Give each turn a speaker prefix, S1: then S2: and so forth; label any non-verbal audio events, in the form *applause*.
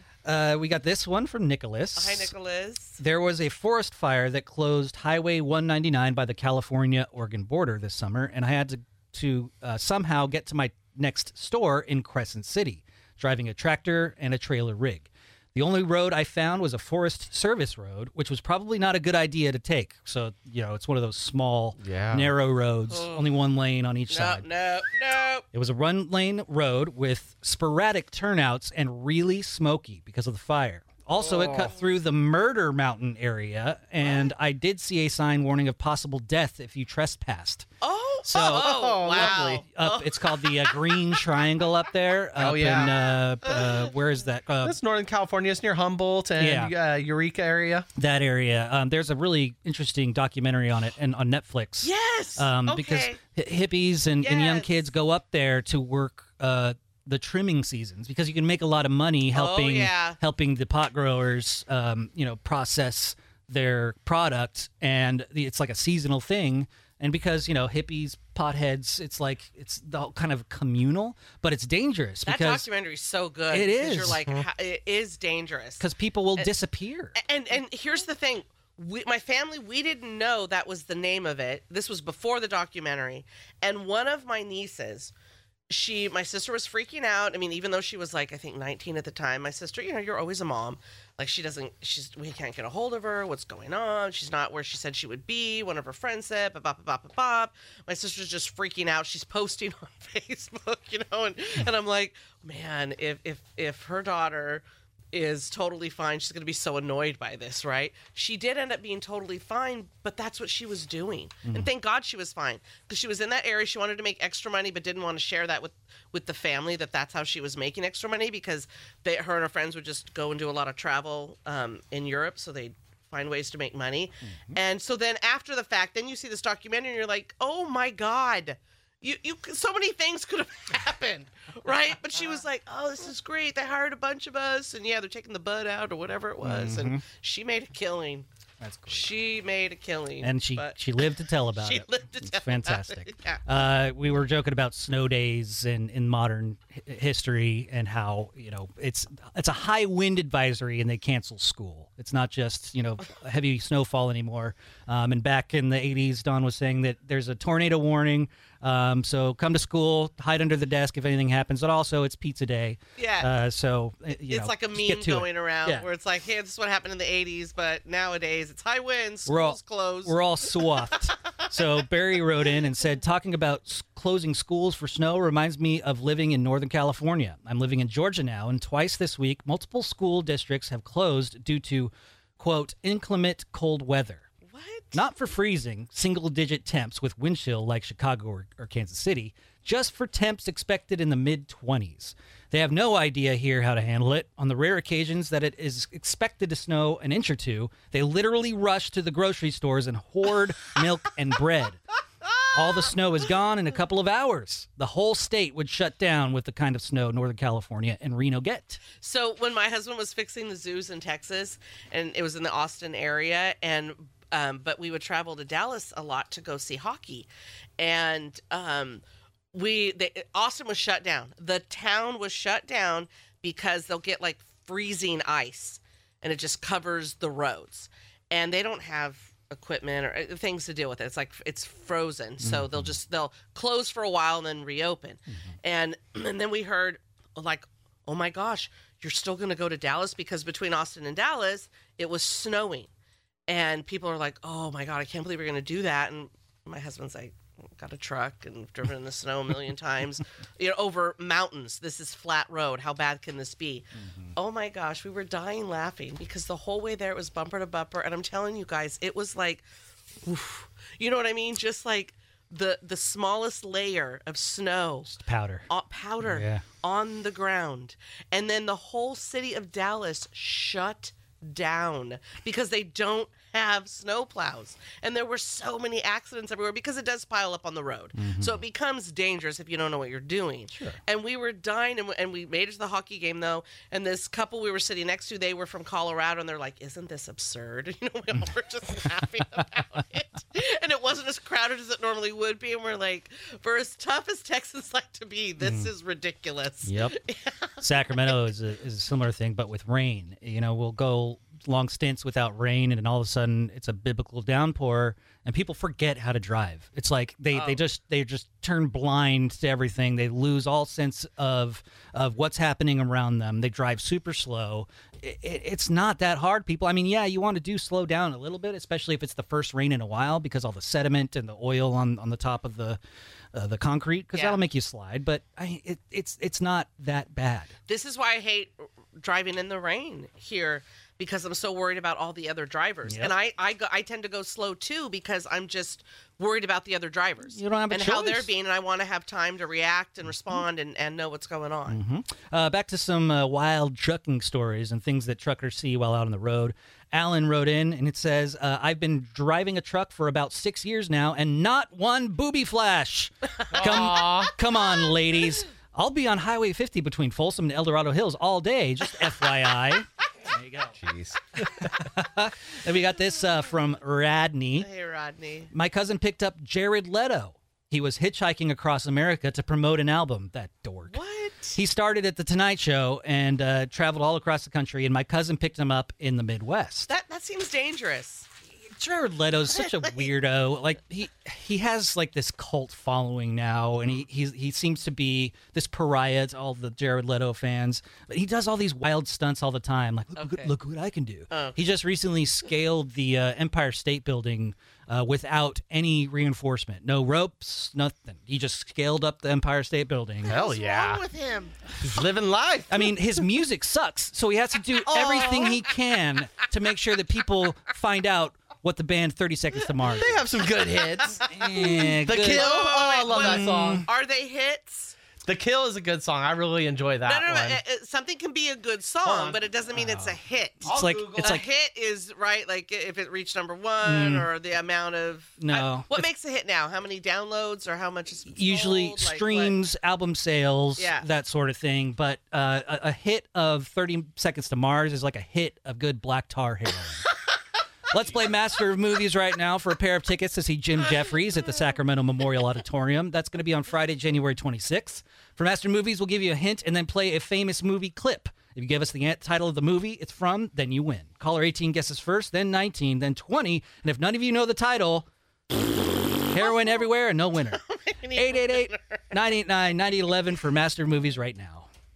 S1: uh, we got this one from Nicholas.
S2: Hi, Nicholas.
S1: There was a forest fire that closed Highway 199 by the California Oregon border this summer, and I had to, to uh, somehow get to my next store in Crescent City, driving a tractor and a trailer rig. The only road I found was a Forest Service road, which was probably not a good idea to take. So, you know, it's one of those small,
S3: Yeah.
S1: narrow roads, only one lane on each
S2: No,
S1: side.
S2: no, no.
S1: It was a run lane road with sporadic turnouts and really smoky because of the fire. Also, it cut through the Murder Mountain area, and I did see a sign warning of possible death if you trespassed.
S2: Oh,
S1: So-
S2: oh,
S3: Oh,
S2: wow.
S3: lovely.
S1: Up, it's called the uh, Green *laughs* Triangle up there. Up
S3: Oh, yeah.
S1: In, uh, uh, where is that? Uh,
S3: That's Northern California. It's near Humboldt and
S1: Yeah.
S3: uh, Eureka area.
S1: that area. Um, there's a really interesting documentary on it and on Netflix.
S2: Yes.
S1: um,
S2: okay.
S1: because hippies and, and young kids go up there to work uh, the trimming seasons because you can make a lot of money helping
S2: Oh, yeah.
S1: helping the pot growers, um, you know, process their product, and it's like a seasonal thing. And because you know hippies, potheads, it's like it's the kind of communal, but it's dangerous
S2: that
S1: because
S2: documentary is so good.
S1: It is.
S2: You're like, it is dangerous.
S1: because people will disappear.
S2: And and here's the thing. We, my family, we didn't know that was the name of it. This was before the documentary. And one of my nieces, she, my sister was freaking out. I mean, even though she was like, I think 19 at the time, my sister, you know, you're always a mom. Like she doesn't, she's, we can't get a hold of her. What's going on? She's not where she said she would be. One of her friends said, bop, bop, bop, bop, bop. My sister's just freaking out. She's posting *laughs* on Facebook, you know, and, and I'm like, man, if, if, if her daughter, is totally fine. She's going to be so annoyed by this, right? She did end up being totally fine, but that's what she was doing. And thank God she was fine because she was in that area. She wanted to make extra money, but didn't want to share that with with the family. That that's how she was making extra money because they, her and her friends would just go and do a lot of travel um, in Europe, so they find ways to make money. And so then after the fact, then you see this documentary and you're like, oh my God. You, you so many things could have *laughs* happened, right? But she was like, "Oh, this is great. They hired a bunch of us, and yeah, they're taking the bud out or whatever it was, and she made a killing."
S1: That's cool.
S2: She made a killing,
S1: And she
S2: but
S1: she lived to tell about *laughs*
S2: she
S1: it.
S2: She lived to
S1: It's
S2: tell about
S1: fantastic.
S2: it, *laughs* yeah.
S1: Uh, we were joking about snow days in, in modern hi- history and how you know it's it's a high wind advisory and they cancel school. It's not just you know heavy snowfall anymore. Um, and back in the 80s, Dawn was saying that there's a tornado warning. Um, so come to school, hide under the desk if anything happens. But also, it's pizza day.
S2: Yeah.
S1: Uh, so you
S2: it's
S1: know,
S2: like a meme
S1: to it.
S2: going around
S1: Yeah.
S2: where it's like, hey, this is what happened in the 80s, but nowadays it's high winds,
S1: We're all-
S2: schools closed.
S1: We're all *laughs* swamped. so Barry wrote in and said, talking about closing schools for snow reminds me of living in Northern California. I'm living in Georgia now, and twice this week, multiple school districts have closed due to, quote, inclement cold weather.
S2: What?
S1: Not for freezing, single digit temps with wind chill like Chicago or, or Kansas City, just for temps expected in the mid 20s. They have no idea here how to handle it. On the rare occasions that it is expected to snow an inch or two, they literally rush to the grocery stores and hoard *laughs* milk and bread. All the snow is gone in a couple of hours. The whole state would shut down with the kind of snow Northern California and Reno get.
S2: So when my husband was fixing the zoos in Texas, and it was in the Austin area, and um, but we would travel to Dallas a lot to go see hockey, and um, we they, Austin was shut down. The town was shut down because they'll get like freezing ice, and it just covers the roads, and they don't have equipment or uh, things to deal with it. It's like it's frozen, so they'll just they'll close for a while and then reopen, and *clears throat* and then we heard like oh my gosh, you're still going to go to Dallas? Because between Austin and Dallas, it was snowing. And people are like, oh my God, I can't believe we're going to do that. And my husband's like, got a truck and driven in the snow a million *laughs* times, you know, over mountains. This is flat road. How bad can this be? Oh my gosh, we were dying laughing because the whole way there it was bumper to bumper. And I'm telling you guys, it was like, oof. you know what I mean? Just like the the smallest layer of snow
S1: Powder.
S2: uh, powder
S1: Yeah.
S2: on the ground. And then the whole city of Dallas shut down because they don't have snow plows. And there were so many accidents everywhere because it does pile up on the road. So it mm-hmm. becomes dangerous if you don't know what you're doing. And we were dying and, and we made it to the hockey game though. And this couple we were sitting next to, they were from Colorado and they're like, isn't this absurd? *laughs* You know, we all were just *laughs* laughing about it. And it wasn't as crowded as it normally would be. And we're like, for as tough as Texans like to be, this mm-hmm. is ridiculous.
S1: Yep. *laughs* Sacramento is a, is a similar thing, but with rain. You know, we'll go long stints without rain, and then all of a sudden it's a biblical downpour, and people forget how to drive. It's like they, they oh. just they just turn blind to everything. They lose all sense of of what's happening around them. They drive super slow. It, it, it's not that hard, people. I mean, yeah, you want to do slow down a little bit, especially if it's the first rain in a while, because all the sediment and the oil on on the top of the uh, the concrete, because
S2: Yeah.
S1: that'll make you slide. But I, it, it's it's not that bad.
S2: This is why I hate driving in the rain here because I'm so worried about all the other drivers.
S1: Yep.
S2: And I I, go, I tend to go slow too because I'm just worried about the other drivers.
S1: You don't have a
S2: and how they're being, and I want to have time to react and respond and, and know what's going on.
S1: Uh, back to some uh, wild trucking stories and things that truckers see while out on the road. Alan wrote in and it says, uh, I've been driving a truck for about six years now and not one booby flash. *laughs* Come, come on, ladies. I'll be on Highway 50 between Folsom and El Dorado Hills all day, just *laughs* FYI. There you go.
S3: Jeez. *laughs*
S1: Then we got this uh, from Rodney.
S2: Hey, Rodney.
S1: My cousin picked up Jared Leto. He was hitchhiking across America to promote an album. That dork.
S2: What?
S1: He started at the Tonight Show and uh, traveled all across the country, and my cousin picked him up in the Midwest.
S2: That that seems dangerous.
S1: Jared Leto's such a weirdo. Like he he has like this cult following now, and he he he seems to be this pariah to all the Jared Leto fans. But he does all these wild stunts all the time. Like look,
S2: Okay.
S1: look what I can do.
S2: Oh.
S1: He just recently scaled the uh, Empire State Building. Uh, without any reinforcement, no ropes, nothing. He just scaled up the Empire State Building.
S3: Hell
S2: What's
S3: yeah.
S2: wrong with him?
S3: He's living life.
S1: I mean, his music sucks, so he has to do *laughs* everything he can to make sure that people find out what the band 30 Seconds to Mars.
S3: They have some good hits. *laughs*
S1: Eh,
S3: The
S1: good.
S3: Kill. Oh, I love that song.
S2: Are they hits?
S3: The Kill is a good song. I really enjoy that
S2: No, no, no.
S3: one.
S2: uh, uh, something can be a good song, but it doesn't mean it's a hit.
S1: It's like it's
S2: a
S1: like
S2: hit is right, like if it reached number one or the amount of
S1: No.
S2: I- what makes a hit now? How many downloads or how much is
S1: usually
S2: sold? Like, what-
S1: streams, album sales,
S2: Yeah.
S1: that sort of thing. But uh, a, a hit of 30 Seconds to Mars is like a hit of good black tar heroin. *laughs* Let's play Master of Movies right now for a pair of tickets to see Jim Jeffries at the Sacramento Memorial Auditorium. That's going to be on Friday, January 26th. For Master of Movies, we'll give you a hint and then play a famous movie clip. If you give us the title of the movie it's from, then you win. Caller 18 guesses first, then 19, then 20. And if none of you know the title, heroin everywhere and no winner. *laughs* 888 989 9011 for Master of Movies right now.